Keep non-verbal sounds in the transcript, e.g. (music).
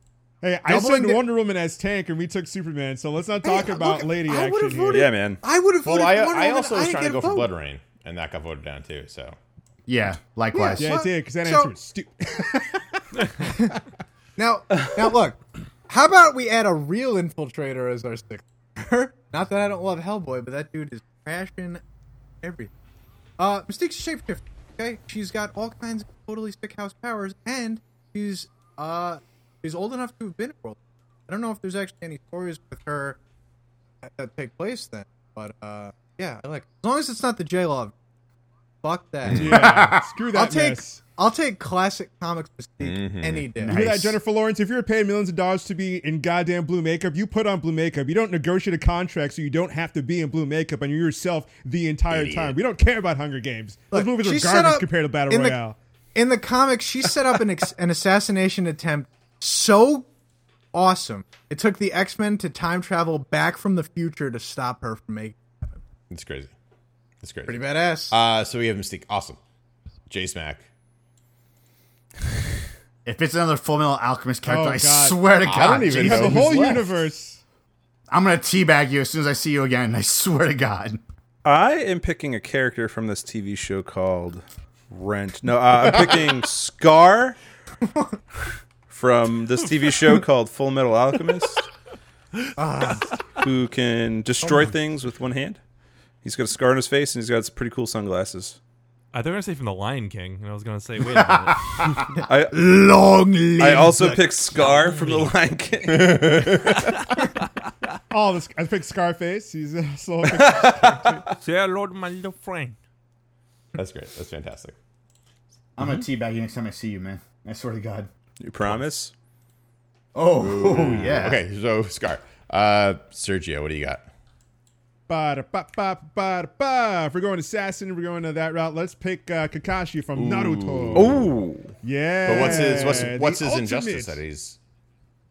Hey, I Doubling said the- Wonder Woman as tank, and we took Superman. So let's not talk Hey, about look, lady I would've action here. voted- Yeah, man. I would have Well, voted I, for Wonder I Woman. also was trying to didn't go vote. for Blood Rain, and that got voted down too. So Yeah, likewise. Yeah, What? it did because that So- answer was (laughs) stupid. Now, now look. How about we add a real infiltrator as our sixth? (laughs) Not that I don't love Hellboy, but that dude is trashing everything. Uh, Mystique's a shapeshifter. Okay, she's got all kinds of totally sick house powers, and she's uh, she's old enough to have been a world. I don't know if there's actually any stories with her that- that take place then, but uh, yeah, I like as long as it's not the J Love. Fuck that. yeah, screw that I'll take mess. I'll take classic comics Mystique any day. You hear that, Nice. Jennifer Lawrence? If you're paying millions of dollars to be in goddamn blue makeup, you put on blue makeup. You don't negotiate a contract, so you don't have to be in blue makeup, and you're yourself the entire time. We don't care about Hunger Games. Those Look, movies she are set garbage up compared to Battle in the- Royale. in the comics, she set up an ex- an assassination attempt so awesome. It took the X Men to time travel back from the future to stop her from making it's crazy. It's crazy. pretty badass. Uh, so we have Mystique. Awesome. J Smack. If it's another Full Metal Alchemist character, Oh, I God. swear to God, don't even You have know the who's whole left. universe. I'm gonna teabag you as soon as I see you again. I swear to God. I am picking a character from this TV show called Rent. No, uh, I'm (laughs) picking Scar from this TV show called Full Metal Alchemist, Ah. who Oh can destroy things with one hand. He's got a scar on his face and he's got some pretty cool sunglasses. I thought you were gonna say from the Lion King, and I was gonna say, wait a minute. I Long live. I also picked Scar from The Lion (laughs) King. Oh, this, I picked Scarface. He's (laughs) a slow. Say hello to my little friend. That's great. That's fantastic. I'm gonna teabag you next time I see you, man. I swear to God. You promise? Oh, yeah. Okay, so Scar, uh, Sergio, what do you got? Ba-da-ba-ba-ba-da-ba. If we're going assassin, if we're going to that route. Let's pick uh, Kakashi from Naruto. Ooh. yeah. Oh. But what's his what's what's the his injustice that ultimate. he's